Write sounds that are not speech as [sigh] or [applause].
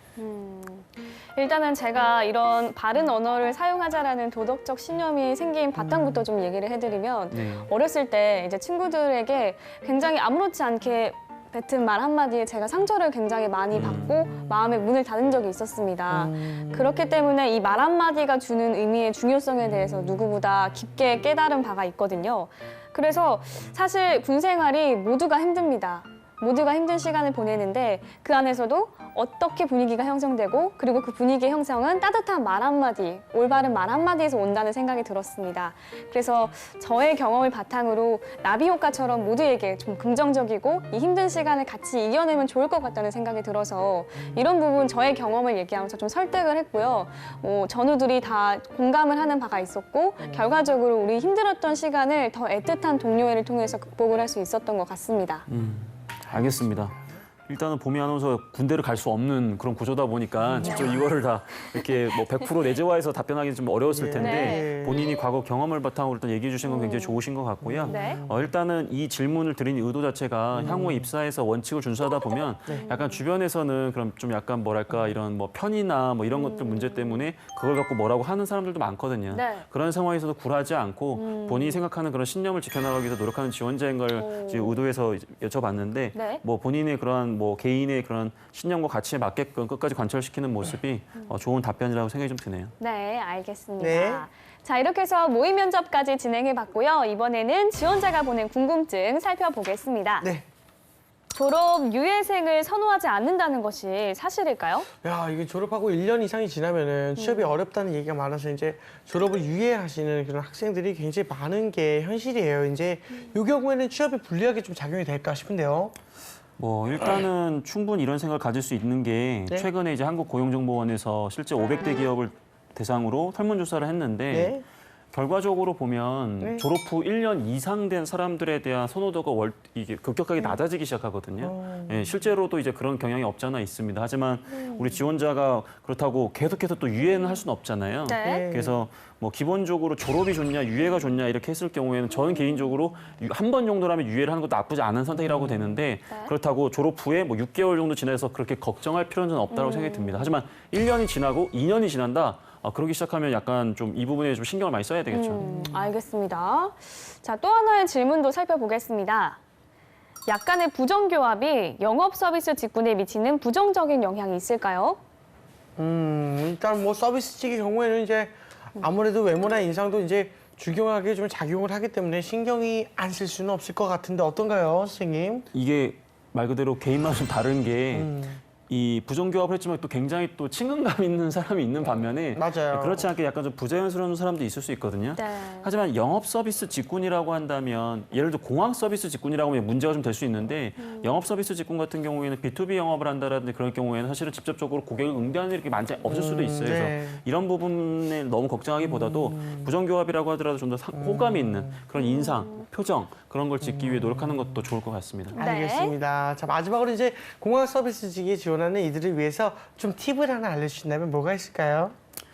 일단은 제가 이런 바른 언어를 사용하자라는 도덕적 신념이 생긴 바탕부터 좀 얘기를 해드리면 네. 어렸을 때 이제 친구들에게 굉장히 아무렇지 않게 뱉은 말 한마디에 제가 상처를 굉장히 많이 받고 마음의 문을 닫은 적이 있었습니다. 그렇기 때문에 이 말 한마디가 주는 의미의 중요성에 대해서 누구보다 깊게 깨달은 바가 있거든요. 그래서 사실 군 생활이 모두가 힘듭니다. 모두가 힘든 시간을 보내는데 그 안에서도 어떻게 분위기가 형성되고 그리고 그 분위기의 형성은 따뜻한 말 한마디, 올바른 말 한마디에서 온다는 생각이 들었습니다. 그래서 저의 경험을 바탕으로 나비 효과처럼 모두에게 좀 긍정적이고 이 힘든 시간을 같이 이겨내면 좋을 것 같다는 생각이 들어서 이런 부분 저의 경험을 얘기하면서 좀 설득을 했고요. 어, 전우들이 다 공감을 하는 바가 있었고 결과적으로 우리 힘들었던 시간을 더 애틋한 동료회를 통해서 극복을 할 수 있었던 것 같습니다. 음, 알겠습니다. 일단은 봄이 아나운서 군대를 갈 수 없는 그런 구조다 보니까 직접 이거를 다 이렇게 뭐 100% 내재화해서 답변하기 좀 어려웠을 텐데 네. 본인이 과거 경험을 바탕으로 일단 얘기해 주신 건 굉장히 좋으신 것 같고요. 네. 어, 일단은 이 질문을 드린 의도 자체가 향후에 입사해서 원칙을 준수하다 보면 약간 주변에서는 그럼 좀 약간 뭐랄까 이런 뭐 편이나 뭐 이런 것들 문제 때문에 그걸 갖고 뭐라고 하는 사람들도 많거든요. 네. 그런 상황에서도 굴하지 않고 본인이 생각하는 그런 신념을 지켜나가기 위해서 노력하는 지원자인 걸 오. 지금 의도해서 여쭤봤는데 네. 뭐 본인의 그런 뭐 개인의 그런 신념과 가치에 맞게끔 끝까지 관철시키는 모습이 어, 좋은 답변이라고 생각이 좀 드네요. 네, 알겠습니다. 네. 자, 이렇게 해서 모의 면접까지 진행해 봤고요. 이번에는 지원자가 보낸 궁금증 살펴보겠습니다. 네. 졸업 유예생을 선호하지 않는다는 것이 사실일까요? 야, 이게 졸업하고 1년 이상이 지나면은 취업이 어렵다는 얘기가 많아서 이제 졸업을 유예하시는 그런 학생들이 굉장히 많은 게 현실이에요. 이제 이 경우에는 취업에 불리하게 좀 작용이 될까 싶은데요. 뭐 일단은 충분히 이런 생각을 가질 수 있는 게 네. 최근에 이제 한국 고용정보원에서 실제 500대 기업을 대상으로 설문조사를 했는데 네. 결과적으로 보면 네. 졸업 후 1년 이상 된 사람들에 대한 선호도가 월, 이게 급격하게 네. 낮아지기 시작하거든요. 어. 예, 실제로도 이제 그런 경향이 없잖아 있습니다. 하지만 우리 지원자가 그렇다고 계속해서 또 유예는 할 수는 없잖아요. 네. 그래서 뭐 기본적으로 졸업이 좋냐 유예가 좋냐 이렇게 했을 경우에는 저는 개인적으로 한 번 정도라면 유예를 하는 것도 나쁘지 않은 선택이라고 되는데 네. 그렇다고 졸업 후에 뭐 6개월 정도 지나서 그렇게 걱정할 필요는 없다고 생각이 듭니다. 하지만 1년이 지나고 2년이 지난다. 아, 그러기 시작하면 약간 좀 이 부분에 좀 신경을 많이 써야 되겠죠. 음, 알겠습니다. 자, 또 하나의 질문도 살펴보겠습니다. 약간의 부정교합이 영업 서비스 직군에 미치는 부정적인 영향이 있을까요? 음, 일단 뭐 서비스직의 경우에는 이제 아무래도 외모나 인상도 이제 중요하게 좀 작용을 하기 때문에 신경이 안 쓸 수는 없을 것 같은데 어떤가요, 선생님? 이게 말 그대로 개인마다 좀 다른 게 음. 이 부정교합을 했지만 또 굉장히 또 친근감 [laughs] 있는 사람이 있는 반면에 맞아요. 그렇지 않게 약간 좀 부자연스러운 사람도 있을 수 있거든요. 네. 하지만 영업 서비스 직군이라고 한다면 예를 들어 공항 서비스 직군이라고 하면 문제가 좀 될 수 있는데 음. 영업 서비스 직군 같은 경우에는 B2B 영업을 한다라든지 그럴 경우에는 사실은 직접적으로 고객을 응대하는 일이 많지 없을 수도 있어요. 그래서 네. 이런 부분에 너무 걱정하기보다도 음. 부정교합이라고 하더라도 좀 더 호감이 있는 그런 인상, 표정 그런 걸 짓기 위해 노력하는 것도 좋을 것 같습니다. 네. 알겠습니다. 자 마지막으로 이제 공항 서비스직에 지원하는 이들을 위해서 좀 팁을 하나 알려주신다면 뭐가 있을까요?